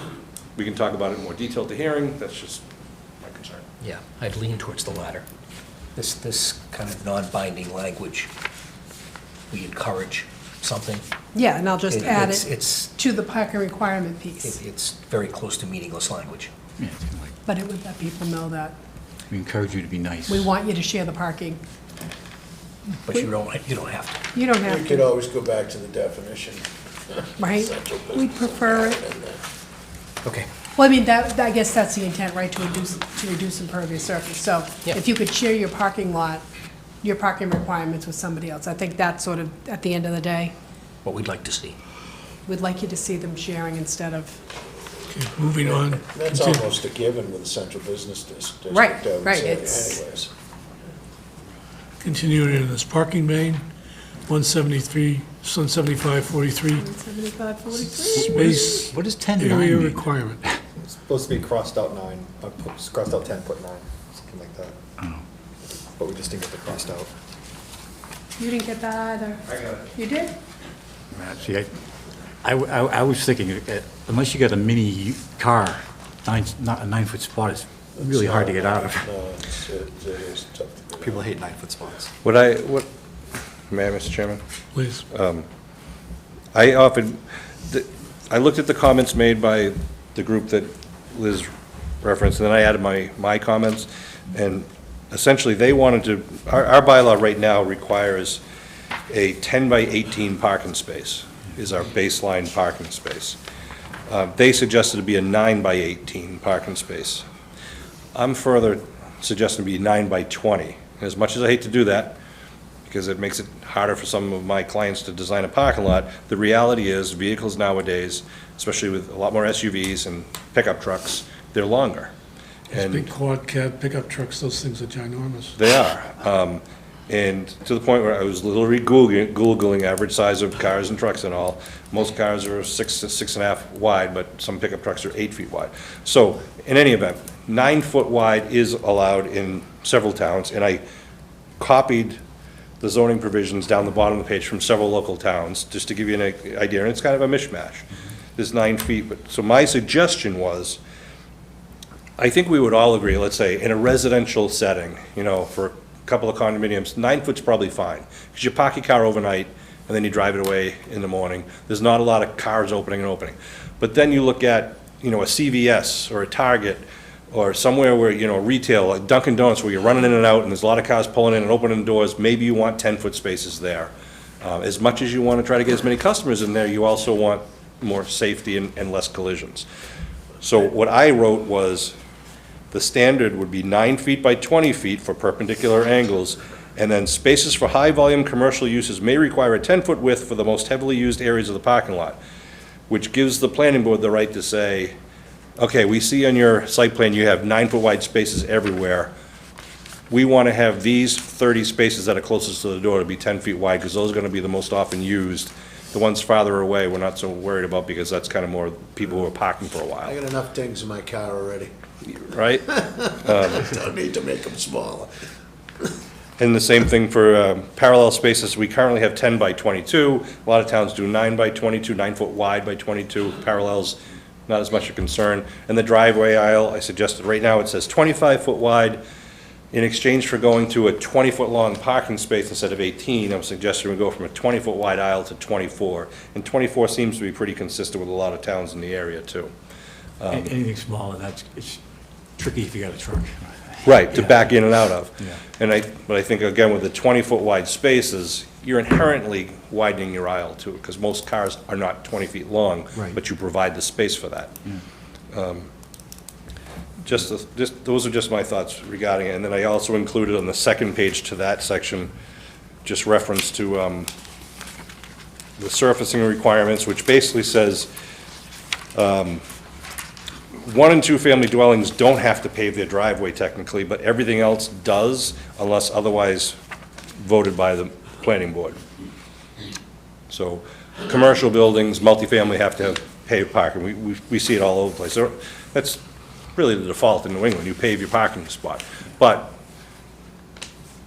We can talk about it in more detail at the hearing, that's just my concern. Yeah, I'd lean towards the latter. This, this kind of non-binding language, we encourage something. Yeah, and I'll just add it's- it It's, to the parking requirement it- piece, it's very close to meaningless language. Yeah, it's kinda like, but it would let people know that we encourage you to be nice. we want you to share the parking. But you don't, you don't have to. You don't We have could to, always go back to the definition. right? We prefer it. Okay. Well, I mean, that, I guess that's the intent, right, to reduce, to reduce impervious surface. So Yeah. if you could share your parking lot, your parking requirements with somebody else, I think that's sort of, at the end of the day, What we'd like to see. we'd like you to see them sharing instead of, Moving on. That's almost a given with the central business dis- district. Right, I would right, say it's- Anyways, Continuing in this parking main, 173, 175, 43, 175.43. What is- space What does 10 area nine mean? requirement. Supposed to be crossed out nine, uh, p- crossed out ten, put nine, something like that. But we just didn't get the crossed out. You didn't get that either. I got it. You did? See, I, I, I- I was thinking, uh, unless you got a mini u- car, nine, not a nine-foot spot is really hard to get out of. no, it's, it it is tough to do. People hate nine-foot spots. What I, what, may I, Mr. Chairman? Please. I often, the- I looked at the comments made by the group that Liz referenced, and then I added my, my comments, and essentially, they wanted to, our, our bylaw right now requires a 10 by 18 parking space is our baseline parking space. Uh, They suggested it be a 9 by 18 parking space. I'm further suggesting it be 9 by 20. And As much as I hate to do that, because it makes it harder for some of my clients to design a parking lot. The reality is, vehicles nowadays, especially with a lot more SUVs and pickup trucks, they're longer. Those And big quad cab pickup trucks, those things are ginormous. they are. Um, And to the point where I was literally Googling, Googling average size of cars and trucks and all. Most cars are six, six and a half wide, but some pickup trucks are eight feet wide. So in any event, nine foot wide is allowed in several towns. And I copied the zoning provisions down the bottom of the page from several local towns, just to give you an idea. And it's kind of a mishmash. There's nine feet, but, so my suggestion was, I think we would all agree, let's say, in a residential setting, you know, for a couple of condominiums, nine foot's probably fine. Because you park your car overnight, and then you drive it away in the morning. There's not a lot of cars opening and opening. But then you look at, you know, a CVS or a Target, or somewhere where, you know, retail, like Dunkin' Donuts, where you're running in and out, and there's a lot of cars pulling in and opening doors, maybe you want ten-foot spaces there. Uh, As much as you want to try to get as many customers in there, you also want more safety and, and less collisions. So what I wrote was, the standard would be nine feet by 20 feet for perpendicular angles, and then spaces for high-volume commercial uses may require a 10-foot width for the most heavily used areas of the parking lot, which gives the planning board the right to say, okay, we see on your site plan you have nine-foot wide spaces everywhere. We want to have these 30 spaces that are closest to the door to be 10 feet wide, because those are going to be the most often used. The ones farther away, we're not so worried about, because that's kind of more people who are parking for a I while, got enough dings in my car already. right? Don't need to make them smaller. And the same thing for um, parallel spaces, we currently have 10 by 22. A lot of towns do 9 by 22, 9-foot wide by 22, parallels, not as much a concern. And the driveway aisle, I suggested, right now it says 25-foot wide. In exchange for going to a 20-foot-long parking space instead of 18, I'm suggesting we go from a 20-foot wide aisle to 24. And 24 seems to be pretty consistent with a lot of towns in the area, too. Um, An- Anything smaller, that's, it's tricky if you got a truck. Right, to back in and out of. Yeah. And I, but I think, again, with the 20-foot wide spaces, you're inherently widening your aisle too, because most cars are not 20 feet long. Right. But you provide the space for that. Um, Just, the- just, those are just my thoughts regarding it. And then I also included on the second page to that section, just reference to um, the surfacing requirements, which basically says, um, one and two-family dwellings don't have to pave their driveway technically, but everything else does unless otherwise voted by the planning board. So, commercial buildings, multifamily have to have paved parking. We, we, we see it all over the place. So, That's really the default in New England, you pave your parking spot. But